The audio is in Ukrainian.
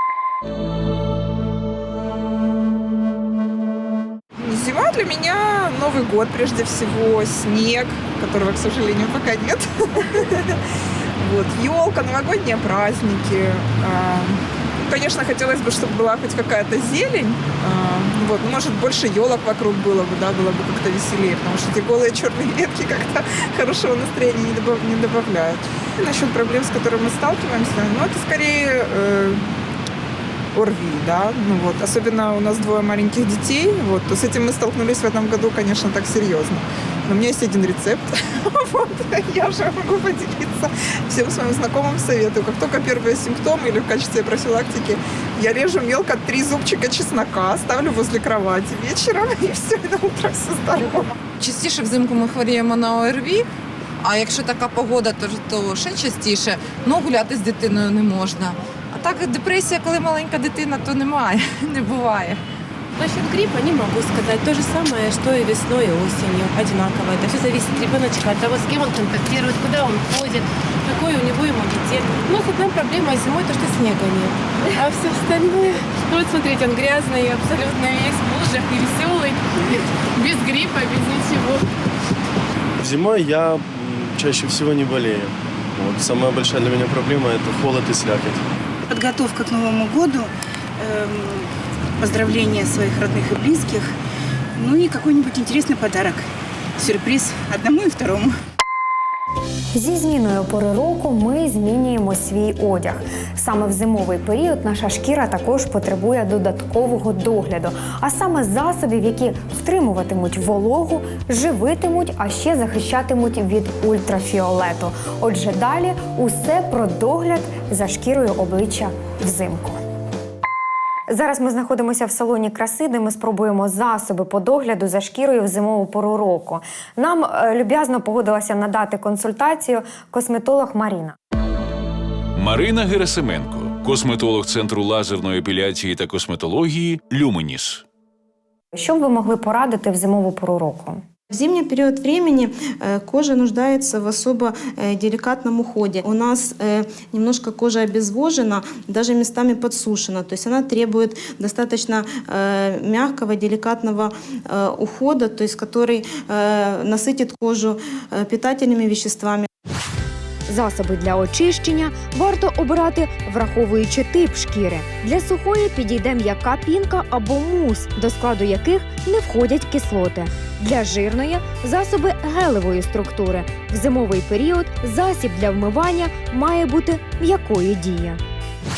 Для меня Новый год прежде всего, снег, которого, к сожалению, пока нет. Вот, елка, новогодние праздники. Конечно, хотелось бы, чтобы была хоть какая-то зелень. Вот, может, больше елок вокруг было бы, да, было бы как-то веселее, потому что эти голые черные ветки как-то хорошего настроения не, добав- не добавляют. И насчет проблем, с которыми мы сталкиваемся, ну, это скорее э, ОРВИ, да, ну вот, особенно у нас двое маленьких детей, вот, с этим мы столкнулись в этом году, конечно, так серьезно. Но у меня есть один рецепт, вот, я уже могу поделиться всем своим знакомым советую. Как только первые симптомы или в качестве профилактики, я режу мелко три зубчика чеснока, ставлю возле кровати вечером, и все, это утро все здорово. Частіше взимку мы хворіємо на ОРВІ, а якщо така погода, то, то ще частіше. Ну, гуляти з дитиною не можна так депресія, коли маленька дитина, то немає, не буває. Насчет гриппа не могу сказать. То же самое, что и весной, и осенью. Одинаково. Это все зависит от ребеночка, от того, с кем он контактирует, куда он ходит, какой у него иммунитет. Ну, с одной проблемой зимой то, что снега нет. А все остальное... Ну, вот смотрите, он грязный, абсолютно весь в лужах, невеселый, без гриппа, без ничего. Зимой я чаще всего не болею. Вот самая большая для меня проблема – это холод и слякоть. подготовка к Новому году, поздравления своих родных и близких, ну и какой-нибудь интересный подарок, сюрприз одному и второму. Зі зміною пори року ми змінюємо свій одяг. Саме в зимовий період наша шкіра також потребує додаткового догляду, а саме засобів, які втримуватимуть вологу, живитимуть, а ще захищатимуть від ультрафіолету. Отже, далі усе про догляд за шкірою обличчя взимку. Зараз ми знаходимося в салоні краси, де ми спробуємо засоби по догляду за шкірою в зимову пору року. Нам е, люб'язно погодилася надати консультацію косметолог Маріна. Марина Герасименко, косметолог Центру лазерної епіляції та косметології Люмініс. Що б ви могли порадити в зимову пору року? В зимний период времени е, кожа нуждается в особо е, деликатном уходе. У нас е, немножко кожа обезвожена, даже местами подсушена. То есть она требует достаточно э, мягкого, деликатного э, ухода, то есть который э, насытит кожу питательными веществами. Засоби для очищення варто обирати, враховуючи тип шкіри. Для сухої підійде м'яка пінка або мус, до складу яких не входять кислоти. Для жирної засоби гелевої структури. В зимовий період засіб для вмивання має бути м'якої дії.